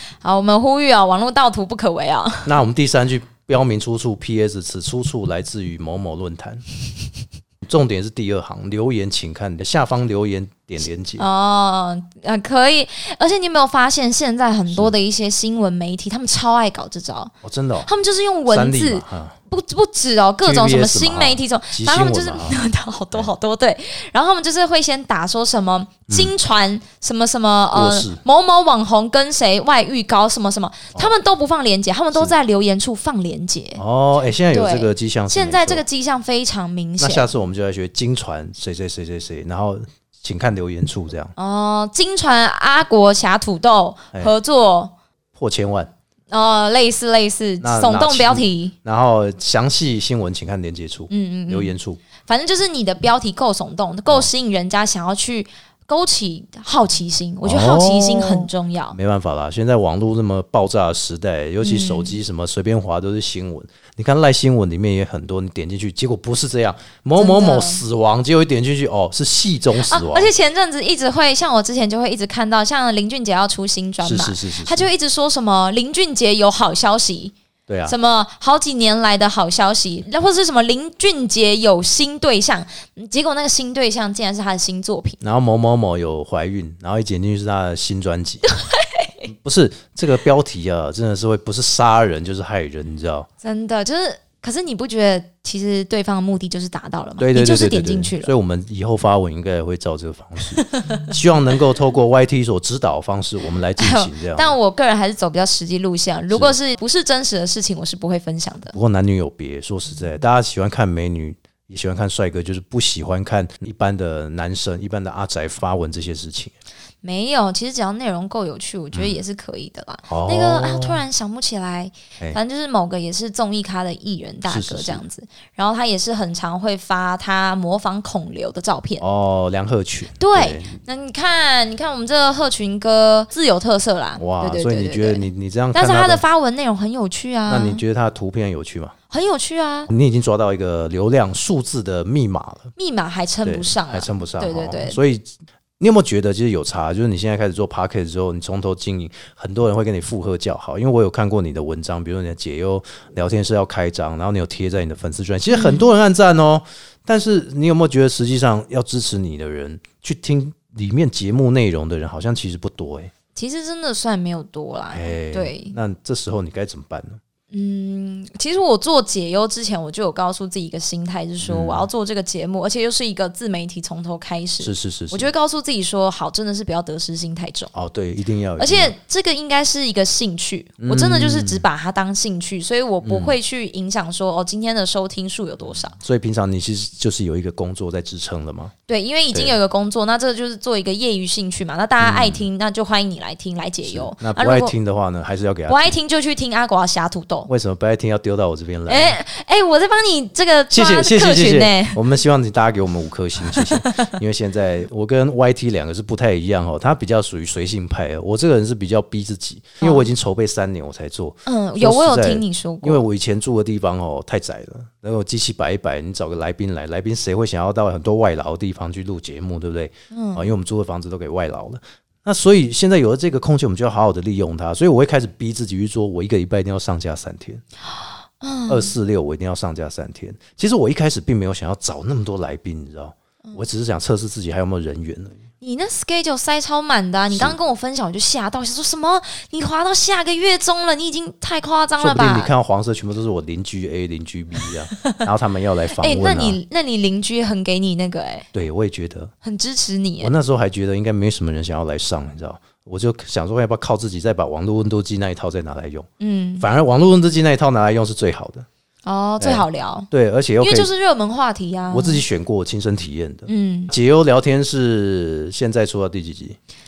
好，我们呼吁啊、网络盗图不可为啊、那我们第三句标明出处，P.S. 此出处来自于某某论坛。重点是第二行留言，请看你的下方留言点连接。哦，呃，可以。而且你有没有发现，现在很多的一些新闻媒体，他们超爱搞这招，哦，真的、哦，他们就是用三文立字嘛，哈不不止哦，各种什么 TVS 新媒体什么，即啊反正他们就是 新闻嘛好多好多对，然后他们就是会先打说什么金嗯传什么什么呃过世某某网红跟谁外遇高什么什么，他们都不放链接，他们都在留言处放链接。哦，哎、现在有对这个迹象是没错。现在这个迹象非常明那显下次我们就来学金传谁谁谁谁谁，然后请看留言处这样哦，金传阿国侠土豆哎合作。破千万。呃，类似类似那耸哪动期标题，然后详细新闻请看连接处、嗯嗯留言处。反正就是你的标题够耸动，哦够吸引人家想要去勾起好奇心。我觉得哦好奇心很重要。没办法啦，现在网络这么爆炸的时代，尤嗯其手机什么随便划都是新闻。你看赖新闻里面也很多，你点进去，结果不是这样，某某真的某死亡，结果一点进去哦，是戏中死啊亡，！而且前阵子一直会像我之前就会一直看到，像林俊杰要出新专是嘛，是是是，他是就一直说什么林俊杰有好消息，对啊，什么好几年来的好消息，那或者是什么林俊杰有新对象，嗯结果那个新对象竟然是他的新作品。然后某某某有怀孕，然后一点进去是他的新专辑。不是这个标题啊，真的是会不是杀人就是害人，你知道？真的就是，可是你不觉得其实对方的目的就是达到了吗？对对你就对是对对点进对去了所以，。我们以后发文应该也会照这个方式， 希望能够透过 YT 所指导的方式，我们来进行这样。哎但我个人还是走比较实际路线啊，如果是不是真实的事情，我是不会分享的。不过男女有别，说实在，大家喜欢看美女，也喜欢看帅哥，就是不喜欢看一般的男生、一般的阿宅发文这些事情。没有，其实只要内容够有趣，我觉得也是可以的啦。嗯哦那个啊，突然想不起来哎，反正就是某个也是综艺咖的艺人大是哥是是这样子，然后他也是很常会发他模仿孔刘的照片。哦，梁鹤群，对，那你看，你看我们这个鹤群哥自有特色啦，对哇，啊对对所以对你对觉得对你你这样看但是他的的，发文内容很有趣啊，那你嗯觉得他的图片有趣吗？很有趣啊，你已经抓到一个流量数字的密码了，密码还称对不上啊，还称不上，对对对哦所以。你有没有觉得其实有差？就是你现在开始做 p o c k e t 之后，你从头经营，很多人会跟你附和叫好。因为我有看过你的文章，比如说你的解忧聊天室要开张，然后你有贴在你的粉丝专，其实很多人按赞哦。但是你有没有觉得，实际上要支持你的人，去听里面节目内容的人，好像其实不多哎、其实真的算没有多啦，哎对那这时候你该怎么办呢？嗯，其实我做解忧之前，我就有告诉自己一个心态，是嗯说我要做这个节目，而且又是一个自媒体从头开始。是是是我是，就会告诉自己说，好，真的是不要得失心太重。哦，对，一定要，而一定要且这个应该是一个兴趣，嗯我真的就是只把它当兴趣，所以我不会去影响说哦今天的收听数有多少。所以平常你其实就是有一个工作在支撑了嘛。对，因为已经对有一个工作，那这个就是做一个业余兴趣嘛。那大家爱听，那就欢迎你来听来解忧。嗯那啊不爱如果听的话呢，还是要给不他。爱听就去听阿瓜侠土豆。为什么不爱听要丢到我这边来？哎哎、我在帮你这个谢抓谢谢客谢谢群呢、谢，我们希望你大家给我们五颗星，谢 谢。因为现在我跟 YT 两个是不太一样哦，他比较属于随性派哦，我这个人是比较逼自己，因为我已经筹备三年我才做，嗯，有我有说实在听你说因为过，我以前住的地方哦太窄了，然后机器摆一摆，你找个来宾来，来宾谁会想要到很多外劳的地方去录节目，对不对？嗯，啊，因为我们租的房子都给外劳了。那所以现在有了这个空间，我们就要好好的利用它。所以我会开始逼自己去做，我一个礼拜一定要上架三天，嗯二四六我一定要上架三天。其实我一开始并没有想要找那么多来宾，你知道，嗯我只是想测试自己还有没有人缘而已。你那 schedule 塞超满的、啊，你刚刚跟我分享，我就吓到，想说什么？你滑到下个月中了，你已经太夸张说了不定你吧看？到黄色全部都是我邻居 A、邻居 B 这样，然后他们要来访哎、问那啊。你那你邻居很给你那个哎、对，我也觉得。很支持你、我哎，那时候还觉得应该没什么人想要来上，你知道，我就想说要不要靠自己再把网络温度计那一套再拿来用，嗯，反而网络温度计那一套拿来用是最好的，哦，最哎好聊，对，而且又因可为以就是热门话题啊。我自己选过，我亲身体验的。嗯，解忧聊天是现在出到第几集